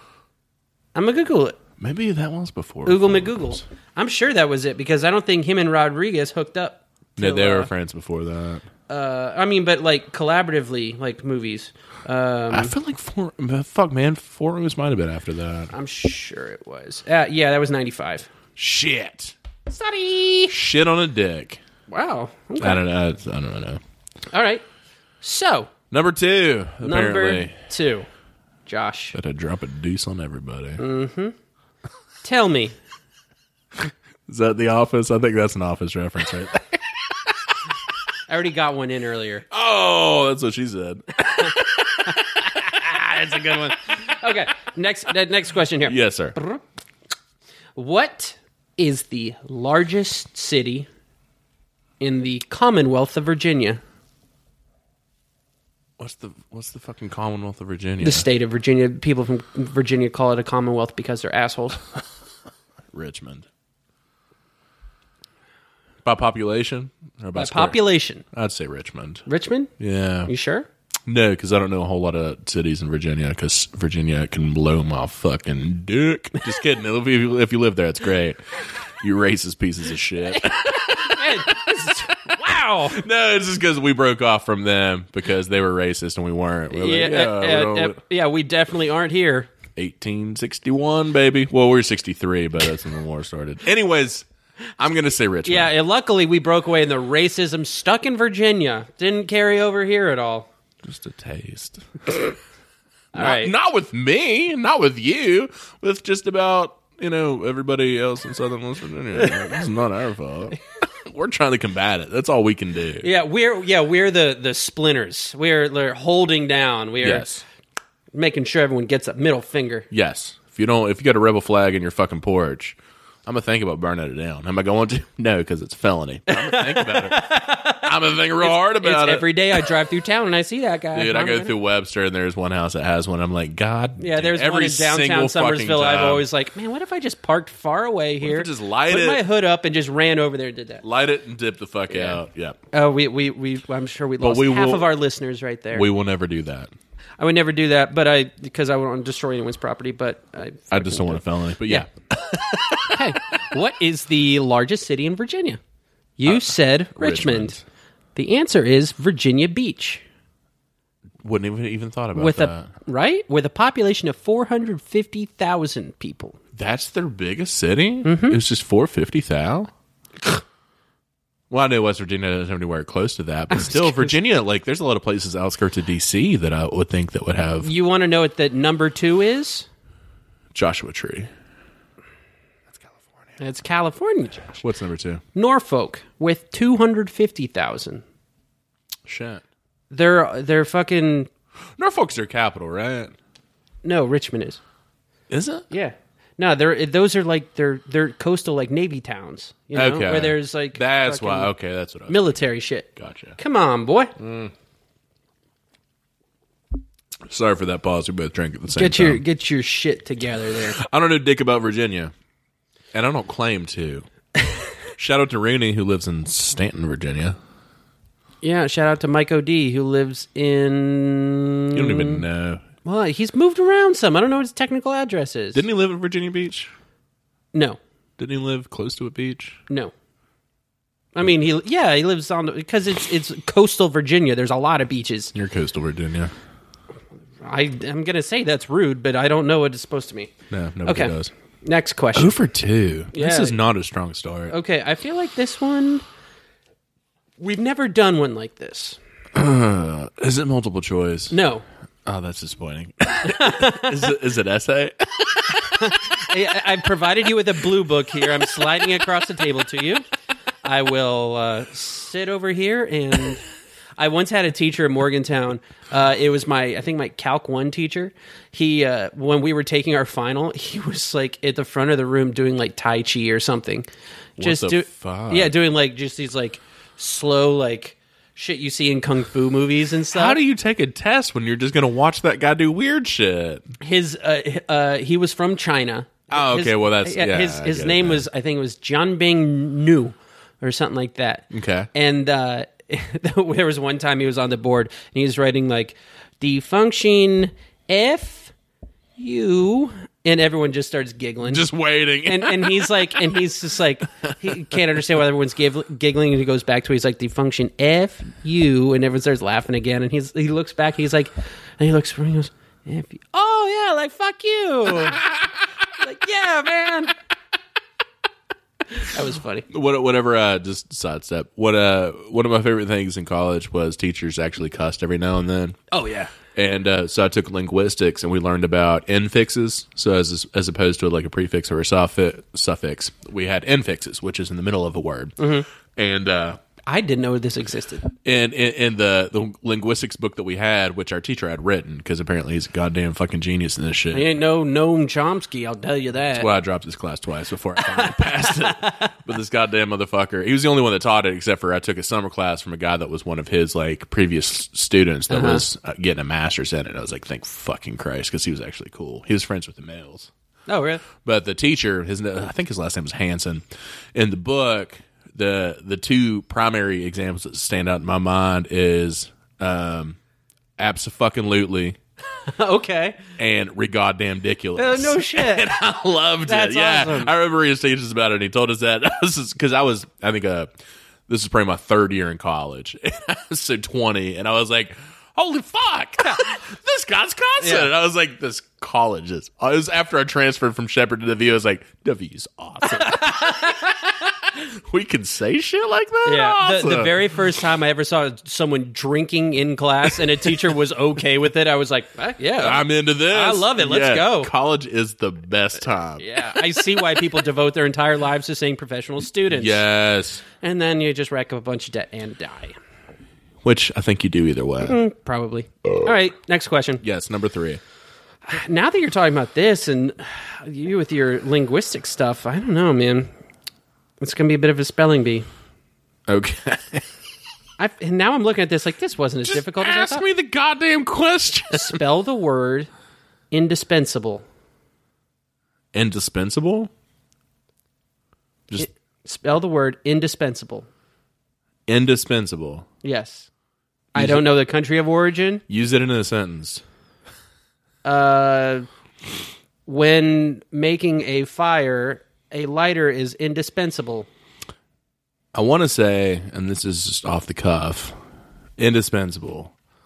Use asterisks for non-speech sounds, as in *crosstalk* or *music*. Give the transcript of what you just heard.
I'm gonna Google it. maybe that one's before Google Four McGoogle. Rooms. I'm sure that was it because I don't think him and Rodriguez hooked up. No, till, they were uh, friends before that. uh, I mean, but like collaboratively, like movies. Um, I feel like four. Fuck, man, four rooms might have been after that. I'm sure it was. Uh, yeah, that was 95. Shit, Sorry. shit on a dick. Wow. Okay. I don't know. I don't know. All right. So Number two, number apparently. two, Josh, Better drop a deuce on everybody. Mm. tell me. Is that The Office? I think that's an Office reference, *laughs* right? I already got one in earlier. oh, that's what she said. That's a good one. Okay. Next. the Next question here. Yes, *laughs* sir. What is the largest city in the Commonwealth of Virginia? What's the What's the fucking Commonwealth of Virginia? The state of Virginia. People from Virginia call it a Commonwealth because they're assholes. Richmond. By population or by, By square? population. I'd say Richmond. Richmond? Yeah. You sure? No, because I don't know a whole lot of cities in Virginia. Because Virginia can blow my fucking dick. Just kidding. It'll be, if you- if you live there, it's great. You racist pieces of *laughs* shit. Man, this is- *laughs* wow. no, it's just because we broke off from them because they were racist and we weren't. We were Yeah, like, yeah, uh, we uh, don't- uh, yeah, we definitely aren't here. 1861, baby. Well, we were 63, but that's when the war started. Anyways, I'm gonna say Richmond. Yeah, and luckily we broke away and the racism stuck in Virginia. Didn't carry over here at all. just a taste. All Not- right. Not with me, not with you, with just about, you know, everybody else in Southern West Virginia. *laughs* it's not our fault. We're trying to combat it. That's all we can do. yeah, we're yeah, we're the the splinters. We're, we're holding down. We're Yes. making sure everyone gets a middle finger. Yes. If you don't if you got a rebel flag in your fucking porch, I'm gonna think about burning it down. Am I going to? *laughs* No, because it's a felony. But I'm gonna think about *laughs* it. I'm gonna think real hard It's about it. every day I drive through town and I see that guy. Dude, I I'm go gonna- through Webster and there's one house that has one. I'm like, God. Yeah, damn, there's every one in single downtown Somersville. fucking I've time. always like, man, what if I just parked far away here? I just light put it? my hood up and just ran over there and did that. light it and dip the fuck out. Yeah, Oh, we, we, we I'm sure we lost we half will- of our listeners right there. we will never do that. I would never do that, but I because I wouldn't want to destroy anyone's property. But I, I just don't want a felony. But yeah, *laughs* hey, what is the largest city in Virginia? You said Uh, Richmond. Richmond. The answer is Virginia Beach, wouldn't even even thought about with that. a right with a population of four hundred fifty thousand people. That's their biggest city. Mm-hmm. It was just four fifty *laughs* thou. Well, I know West Virginia doesn't have anywhere close to that, but still, Virginia, like, there's a lot of places outskirts of D.C. that I would think that would have You want to know what the number two is? Joshua Tree. It's California, Josh. What's number two? Norfolk with two hundred fifty thousand. Shit. They're they're fucking Norfolk's their capital, right? no Richmond is Is it? yeah no they're those are like they're they're coastal like navy towns you know Okay. where there's like That's fucking why. Okay, that's what I Mm, military shit gotcha. come on boy Sorry for that pause. We both drank at the same Get time. your get your shit together there. I don't know dick about Virginia, and I don't claim *laughs* to. Shout out to Rooney who lives in Stanton, Virginia. Yeah, shout out to Mike O'D who lives in. You don't even know. Well, he's moved around some. I don't know what his technical address is. Didn't he live in Virginia Beach? no, Didn't he live close to a beach? no. I mean, he yeah, he lives on because it's it's coastal Virginia. There's a lot of beaches. Near coastal Virginia. I I'm gonna say that's rude, but I don't know what it's supposed to mean. No, nobody Okay, does. next question. Two for two. This Yeah. is not a strong start. Okay, I feel like this one. We've never done one like this. Is it multiple choice? No, Oh, that's *laughs* disappointing. is, it, is it essay? I, I I've provided you with a blue book here. I'm sliding across the table to you. I will uh, sit over here and. I once had a teacher in Morgantown. Uh, it was my, I think my Calc One teacher. He, uh, when we were taking our final, he was like at the front of the room doing like Tai Chi or something. Just the do, fuck? yeah, doing like just these like slow like shit you see in kung fu movies and stuff. How do you take a test when you're just going to watch that guy do weird shit? his uh, uh, he was from China. Oh, His- okay, well, that's- yeah, his I his get it name now. was I think it was Jianbing Nu or something like that. Okay. and uh, *laughs* there was one time he was on the board and he was writing like the function f u, and everyone just starts giggling. Just waiting. and, and he's like, and he's just like, he can't understand why everyone's giv- giggling. And he goes back to, it. he's like, the function F U, and everyone starts laughing again. And he's, he looks back, he's like, and he looks, and he goes, F U. Oh, yeah, like, fuck you. *laughs* like, yeah, man. That was funny. what, whatever. Uh, just sidestep. What? Uh, one of my favorite things in college was teachers actually cussed every now and then. Oh, yeah. And uh, so I took linguistics, and we learned about infixes. So as as opposed to like a prefix or a suffix, suffix we had infixes, which is in the middle of a word. And uh, I didn't know this existed. in, in in the the linguistics book that we had, which our teacher had written, because apparently he's a goddamn fucking genius in this shit. He ain't no Noam Chomsky, I'll tell you that. *laughs* Well, I dropped this class twice before I finally passed it. But this goddamn motherfucker, he was the only one that taught it, except for I took a summer class from a guy that was one of his like previous students that was uh, getting a master's in it. I was like, thank fucking Christ, because he was actually cool. He was friends with the males. Oh, really? *laughs* But the teacher, his na- I think his last name was Hansen. In the book, the the two primary examples that stand out in my mind is um, absolutely okay. and regoddamn ridiculous. Oh, no *laughs* shit. *laughs* I loved That's it. Yeah, awesome. I remember he was teaching us about it, and he told us that *laughs* because I was, I think, uh, this is probably my third year in college, *laughs* I was so twenty, and I was like, "Holy fuck, *laughs* this guy's constant!" Yeah. And I was like, "This college is." It was after I transferred from Shepherd to the View. I was like, "W's awesome." *laughs* we can say shit like that. Yeah, the, the Awesome. very first time I ever saw someone drinking in class and a teacher was okay with it, I was like, "Fuck yeah, I'm into this. I love it. Let's Yeah, go. College is the best time. yeah." I see why people devote their entire lives to seeing professional students. Yes. and then you just rack up a bunch of debt and die, Which I think you do either way. Mm. probably. All right, next question. Yes, number three. Now that you're talking about this and you with your linguistic stuff, I don't know, man. It's gonna be a bit of a spelling bee. Okay. I and now I'm looking at this like this wasn't as difficult as I Ask thought. me the goddamn question. Spell the word indispensable. Indispensable? Just Spell the word indispensable. indispensable. Yes. I don't know the country of origin. Use it in a sentence. Uh, when making a fire, a lighter is indispensable. I want to say, and this is just off the cuff, indispensable.